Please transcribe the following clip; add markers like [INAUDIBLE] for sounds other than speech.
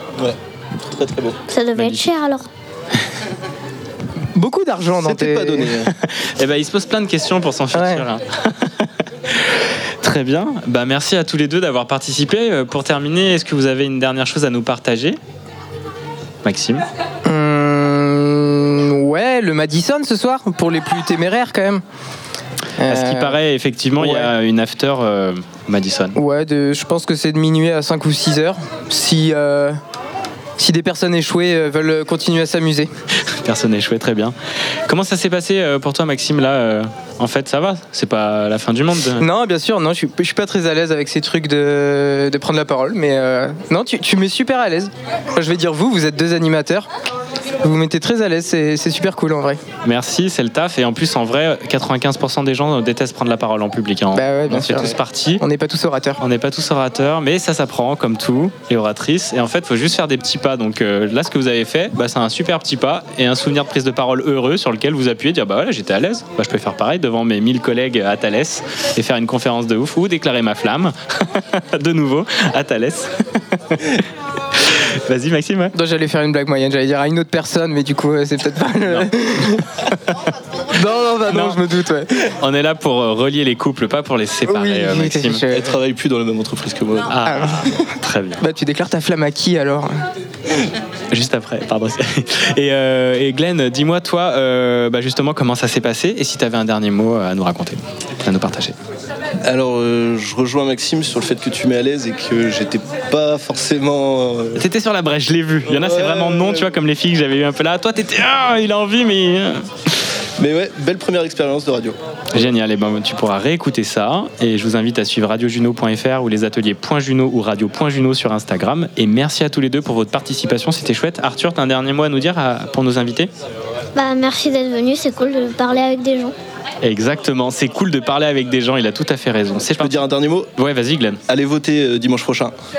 Ouais. Très très beau. Ça devait Magnifique. être cher alors. Beaucoup d'argent dans C'était tes- pas donné. hein. Eh ben, il se pose plein de questions pour son futur. Ouais. hein. [LAUGHS] Très bien. Bah, merci à tous les deux d'avoir participé. Euh, Pour terminer, est-ce que vous avez une dernière chose à nous partager Maxime Hmm, ouais, le Madison ce soir, pour les plus téméraires quand même. À ce qui Euh, paraît, effectivement, il y a une after euh, Madison. [LAUGHS] Ouais, de- je pense que c'est de minuit à 5 ou 6 heures. Si, euh, si des personnes échouées euh, veulent continuer à s'amuser. Personne n'est échoué, très bien. Comment ça s'est passé euh, pour toi, Maxime Là, euh, en fait, ça va. C'est pas la fin du monde. Non, bien sûr, non, je suis, je suis pas très à l'aise avec ces trucs de, de prendre la parole, mais euh, non, tu, tu mets super à l'aise. Moi, je vais dire vous, vous êtes deux animateurs. Vous vous mettez très à l'aise, c'est c'est super cool en vrai. Merci, c'est le taf. Et en plus, en vrai, 95% des gens détestent prendre la parole en public. hein. Bah ouais, bien On fait sûr. tous partie. On n'est pas tous orateurs. On n'est pas tous orateurs, mais ça s'apprend comme tout, et oratrice. Et en fait, il faut juste faire des petits pas. Donc euh, là, ce que vous avez fait, bah, c'est un super petit pas et un souvenir de prise de parole heureux sur lequel vous appuyez, dire bah voilà, j'étais à l'aise, bah, je peux faire pareil devant mes 1000 collègues à Thalès et faire une conférence de ouf ou déclarer ma flamme [LAUGHS] de nouveau à [LAUGHS] Thalès. Vas-y, Maxime. ouais. Non, J'allais faire une blague moyenne, j'allais dire à une autre personne, mais du coup, euh, c'est peut-être pas le. [LAUGHS] non, non, bah non, Non. je me doute, ouais. On est là pour euh, relier les couples, pas pour les séparer, Oui, euh, oui, Maxime. je- Elle travaille plus dans la même entreprise que moi. Ah, très bien. Bah, tu déclares ta flamme à qui alors Juste après, pardon. [LAUGHS] Et, euh, et Glenn, dis-moi toi, euh, bah justement, comment ça s'est passé et si tu avais un dernier mot à nous raconter, à nous partager. Alors euh, je rejoins Maxime sur le fait que tu mets à l'aise et que j'étais pas forcément. euh, T'étais sur la brèche, je l'ai vu. Il y en a, c'est Ouais. vraiment non, tu vois, comme les filles que j'avais eu un peu là. Toi, t'étais, ah, il a envie, mais. Mais ouais, belle première expérience de radio. Génial, et ben tu pourras réécouter ça. Et je vous invite à suivre radiojuno.fr ou les ateliers .juno ou radio.juno sur Instagram. Et merci à tous les deux pour votre participation, c'était chouette. Arthur, t'as un dernier mot à nous dire à- pour nos invités Bah merci d'être venu, c'est cool de parler avec des gens. Exactement, c'est cool de parler avec des gens, il a tout à fait raison. C'est Je peux dire un dernier mot Ouais, vas-y, Glenn. Allez voter euh, dimanche prochain.